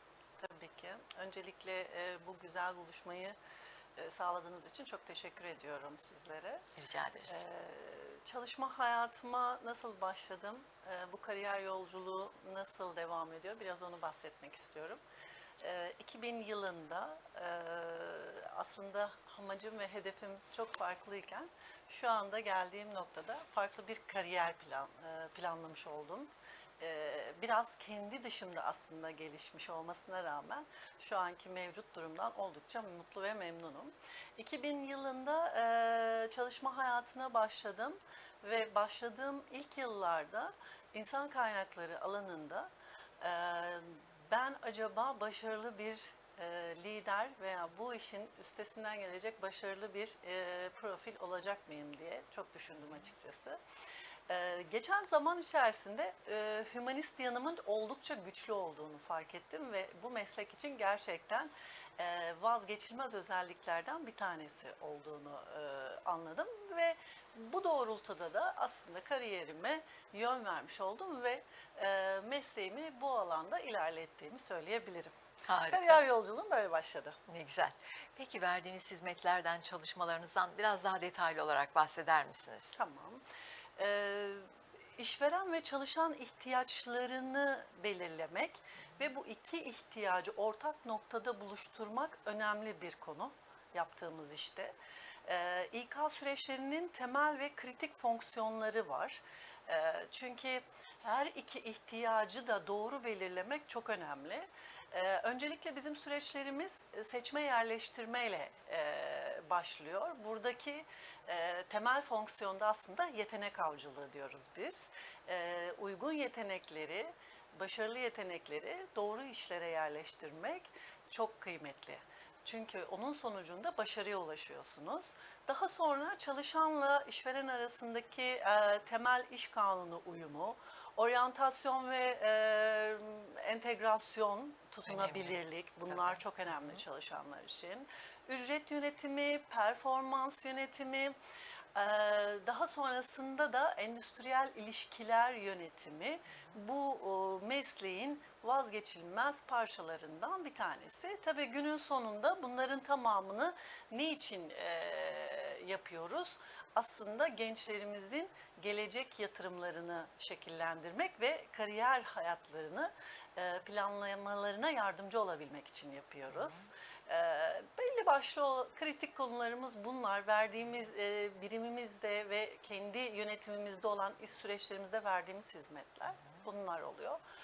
Tabii ki. Öncelikle e, bu güzel buluşmayı e, sağladığınız için çok teşekkür ediyorum sizlere. Rica ederiz. E, çalışma hayatıma nasıl başladım, e, bu kariyer yolculuğu nasıl devam ediyor, biraz onu bahsetmek istiyorum. E, 2000 yılında e, aslında amacım ve hedefim çok farklıyken şu anda geldiğim noktada farklı bir kariyer plan e, planlamış oldum. E, Biraz kendi dışımda aslında gelişmiş olmasına rağmen şu anki mevcut durumdan oldukça mutlu ve memnunum. 2000 yılında e, çalışma hayatına başladım ve başladığım ilk yıllarda insan kaynakları alanında ben acaba başarılı bir lider veya bu işin üstesinden gelecek başarılı bir e, profil olacak mıyım diye çok düşündüm açıkçası. E, geçen zaman içerisinde e, hümanist yanımın oldukça güçlü olduğunu fark ettim ve bu meslek için gerçekten e, vazgeçilmez özelliklerden bir tanesi olduğunu e, anladım ve bu doğrultuda da aslında kariyerime yön vermiş oldum ve e, mesleğimi bu alanda ilerlettiğimi söyleyebilirim. Harika. Kariyer yolculuğum böyle başladı. Ne güzel. Peki verdiğiniz hizmetlerden, çalışmalarınızdan biraz daha detaylı olarak bahseder misiniz? Tamam. Ee, işveren ve çalışan ihtiyaçlarını belirlemek ve bu iki ihtiyacı ortak noktada buluşturmak önemli bir konu yaptığımız işte. Ee, İK süreçlerinin temel ve kritik fonksiyonları var. Ee, çünkü her iki ihtiyacı da doğru belirlemek çok önemli. Ee, öncelikle bizim süreçlerimiz e, seçme yerleştirmeyle e, başlıyor. Buradaki e, temel fonksiyonda aslında yetenek avcılığı diyoruz biz. E, uygun yetenekleri, başarılı yetenekleri doğru işlere yerleştirmek çok kıymetli. Çünkü onun sonucunda başarıya ulaşıyorsunuz. Daha sonra çalışanla işveren arasındaki e, temel iş kanunu uyumu, oryantasyon ve e, entegrasyon, tutunabilirlik bunlar Tabii. çok önemli çalışanlar için. Ücret yönetimi, performans yönetimi, e, daha sonrasında da endüstriyel ilişkiler yönetimi bu mesleğin vazgeçilmez parçalarından bir tanesi. Tabii günün sonunda bunların tamamını niçin e, yapıyoruz? Aslında gençlerimizin gelecek yatırımlarını şekillendirmek ve kariyer hayatlarını e, planlamalarına yardımcı olabilmek için yapıyoruz. E, belli başlı kritik konularımız bunlar. Verdiğimiz e, birimimizde ve kendi yönetimimizde olan iş süreçlerimizde verdiğimiz hizmetler bunlar oluyor.